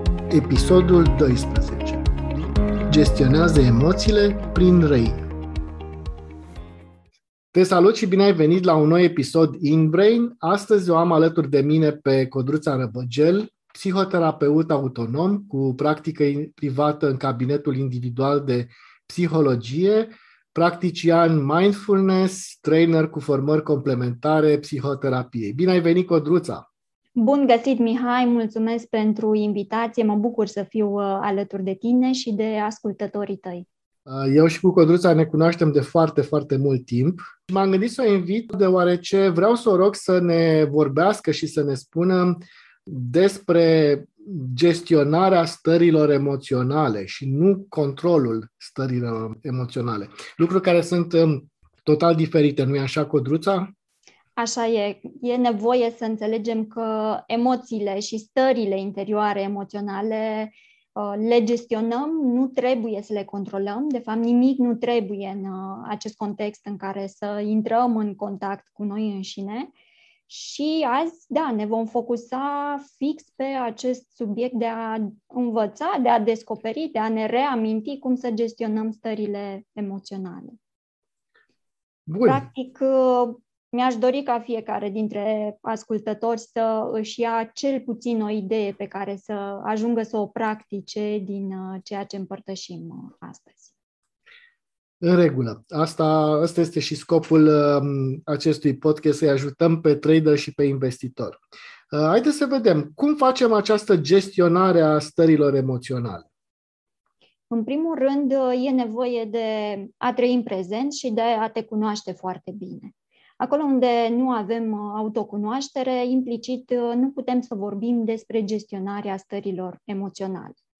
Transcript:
Episodul 12. Gestionează emoțiile prin REI. Te salut și bine ai venit la un nou episod InBrain. Astăzi o am alături de mine pe Codruța Răbăgel, psihoterapeut autonom cu practică privată în cabinetul individual de psihologie, practician mindfulness, trainer cu formări complementare psihoterapiei. Bine ai venit, Codruța! Bun găsit, Mihai! Mulțumesc pentru invitație. Mă bucur să fiu uh, alături de tine și de ascultătorii tăi. Uh, eu și cu Codruța ne cunoaștem de foarte, foarte mult timp. M-am gândit să o invit deoarece vreau să o rog să ne vorbească și să ne spună despre gestionarea stărilor emoționale și nu controlul stărilor emoționale. Lucruri care sunt um, total diferite, nu-i așa, Codruța? Așa e. E nevoie să înțelegem că emoțiile și stările interioare emoționale uh, le gestionăm, nu trebuie să le controlăm. De fapt, nimic nu trebuie în uh, acest context în care să intrăm în contact cu noi înșine. Și azi, da, ne vom focusa fix pe acest subiect de a învăța, de a descoperi, de a ne reaminti cum să gestionăm stările emoționale. Bun. Practic, uh, mi-aș dori ca fiecare dintre ascultători să își ia cel puțin o idee pe care să ajungă să o practice din uh, ceea ce împărtășim uh, astăzi. În regulă. Asta, asta este și scopul um, acestui podcast, să-i ajutăm pe trader și pe investitor. Uh, haideți să vedem cum facem această gestionare a stărilor emoționale. În primul rând, uh, e nevoie de a trăi în prezent și de a te cunoaște foarte bine. Acolo unde nu avem uh, autocunoaștere, implicit nu putem să vorbim despre gestionarea stărilor emoționale.